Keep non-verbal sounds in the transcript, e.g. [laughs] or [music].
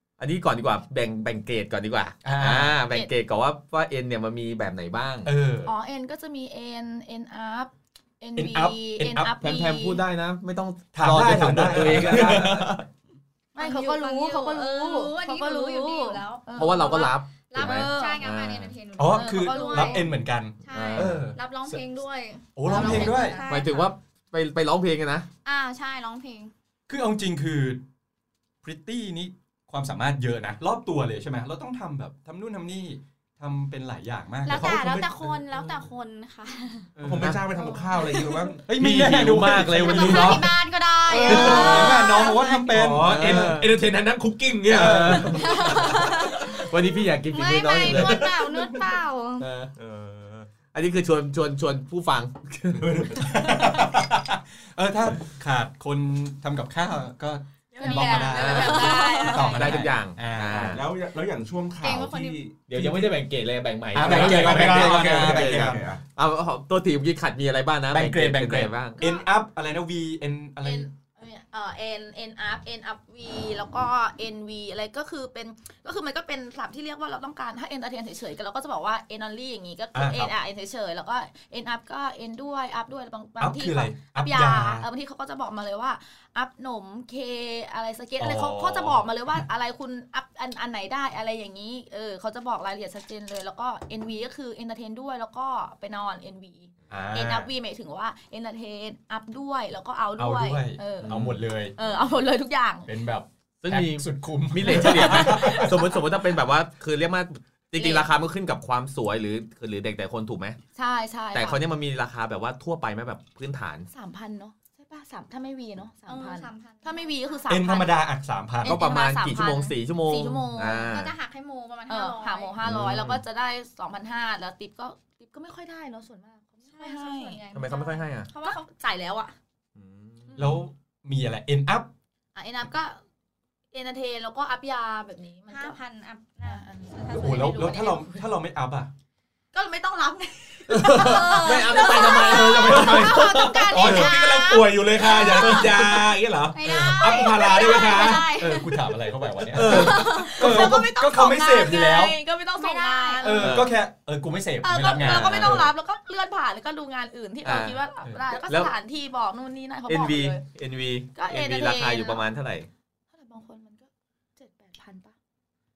อันนี้ก่อนดีกว่าแบ่งแบ่งเกรดก่อนดีกว่า อ่า แบ่งเกรดก่อนว่าว่าเอ็นเนี่ยมันมีแบบไหนบ้าง เออ อ๋อเอ็นก็จะมีเอ็นเอ็นอัพเอ็น N บี up เอ็น N อัพ แพมแพมพูดได้นะ ไม่ต้อง ถาม รอ ได้ จนถึ ถาม ง ได้ ตัวเองอะ ไม่เขาก็รู้เขาก็รู้ เออรู้อันนี้ เขาก็ หนูรู้อยู่ดีอยู่แล้ว ออ เพราะว่าเราก็รับ รับ ถูกไหม ใช่งานงานเอนเตอร์เทน อ๋อ ด้วย คือ เขาก็รวย รับเอ็นเหมือนกัน ใช่ เออ รับร้องเพลงด้วย โอ้ร้องเพลงด้วย ใช่ หมายถึงว่าไปไปร้องเพลงกันนะ อ่าใช่ร้องเพลง คือเอาจริงคือพริตตี้นี่ความสามารถเยอะนะ รอบตัวเลยใช่ไหมเราต้องทำแบบทำนู่นทำนี่ทำเป็นหลายอย่างมาก แล้ว เขาคงแต่แล้ว ไม่ แต่คนแล้วแต่คนค่ะ เออ ผมไปจ้างไปทำกับข้าวอะไรอยู่บ้าง เฮ้ยไม่แน่ หิวมากเลยวันทำกั นี้ บข้าว เนาะ ที่บ้านก็ได้ เออว่าน้องบอกว่าทำเป็น อ๋อเอ็นเอ็นเตอร์เทนนั้นคุกกิ้งเนี่ย วันนี้พี่อยากกินฝี ไม่ มือน้อง ไม่ อย่าง น เลยว ดเปล่านวดเปล่า เออ เออ อันนี้คือชวนชวนชวนผู้ฟัง เออถ้าขาดคนทำกับข้าวก็ บอกมาได้ ได้ ติดต่อมาได้ ได้ทุกอย่าง อ่า อ่า แล้วแล้วอย่างช่วงข่าวที่ เดี๋ยวยังไม่ได้แบ่งเกรดเลยแบ่งใหม่ อ่ะแบ่งเกรดก่อนแบ่งเกรดก่อนนะแบ่งเกรดก่อน เอาเอาตัวทีมกี้ขัดมีอะไรบ้างนะ แบ่งเกรดแบ่งเกรด ป็นบ้าง เอ็นอัพอะไรนะ V N อะไร เอ็นเอ่อ N N up N up V แล้วก็ N V อะไรก็คือเป็นก็คือมันก็เป็นศัพท์ที่เรียกว่าเราต้องการถ้า N entertain เฉยๆก็เราก็จะบอกว่า N only อย่างนี้ก็คือ อ่า N ครับ R N เฉยๆแล้วก็ N up ก็ N ด้วย up ด้วยบางบา อัพงที่ คืออะไร อัพยาเออบางทีเขาก็จะบอกมาเลยว่า อัพหนมเคอะไรสเก็ตอะไรเขา อ๋อ เขาจะบอกมาเลย [laughs] ว่าอะไรคุณอัพอันอันไหนได้อะไรอย่างนี้เออเขาจะบอกรายละเอียดชัดเจนเลย แล้วก็ N V ก็คือ entertain ด้วยแล้วก็ไปนอน N V อ่า เอ็นอัพวีหมายถึงว่าเอนเตอร์เทนอัพด้วยแล้วก็เอา เอา ด้วย ด้วย เออ เอาหมดเลย เออเอาหมดเลยทุกอย่าง เป็นแบบ ซึ่ง แพ็ค มี สุดคุ้ม มีเลทเฉลี่ยไหมสมมติสมมติถ้าเป็นแบบว่าคือเรียกว่าจริง เรท ๆ ราคามันขึ้นกับความสวยหรือหรือเด็กแต่คนถูกไหม ใช่ใช่ แต่เขาวเนี่ยมันมีราคาแบบว่าทั่วไปไหมแบบพื้นฐาน สามพันเนาะใช่ป่ะสามถ้าไม่วีเนาะสามพัน สามพัน ถ้าไม่วีก็คือสาม เอ็นธ พั ร น รมดาอัดสามพัน เอ็ ก็ประมาณ ประมาณ กี่ชั่วโมง 3,000 สี่ชั่วโมง สี่ชั่วโมง อ่า ก็จะหักให้โมประมาณ เอ ห้า อ ร้อย หาโมห้าร้อย อืม แล้วก็จะได้สองพันห้าแล้วติปก็ติปก็ไม่ค่อยได้เนาะส่วนมากเขาไม่ค่ ใช่ อย ใช่ ให้ ส่วนใหญ่ ทำไมเขาไม่ค่อยให้อ่ะ เพราะว่าเขาจ่ายแล้วอ่ะ แล้วมีอะไร เอ็นอัพ อ่ะเอ็นอัพก็เอนเตอร์เทนแล้วก็อัพยาแบบนี้มัน ห้า ก็ พันอัพ อ่า นะ อัน โอ้โหแล้วแล้วถ้าเราถ้าเราไม่อัพอ่ะ ก็ไม่ต้องรับไง ไม่เอาไม่ไปทำไมเออจะไปทำไม เขาต้องการ อ๋อช่วงนี้กำลังป่วยอยู่เลยค่ะ อย่ากินยาอย่างเงี้ยเหรอ ไม่ได้ อัพพาราได้ไหมคะ ไม่ได้ เออ กูถามอะไรเข้าไปวะเนี่ย แล้วก็ไม่ต้อง ก็เขาไม่เสพอยู่แล้ว ส่งงานไงก็ไม่ต้องส่งงาน เออ ก็แค่ เออ กูไม่เสพ เอ กูไม่อก็ รับงาน เราก็ไม่ต้องรับแล้วก็เลื่อนผ่านแล้วก็ดูงานอื่นที่เราคิดว่าได้แล้วก็สถานที่บอกนู่นนี่นั่นเขา เอ็ บ น อก วี เลย เอ็นวี ก็ เอ็นวี entertain ราคาอยู่ประมาณเท่าไหร่ เท่าไหร่บางคนมันก็เจ็ดแปดพันป่ะ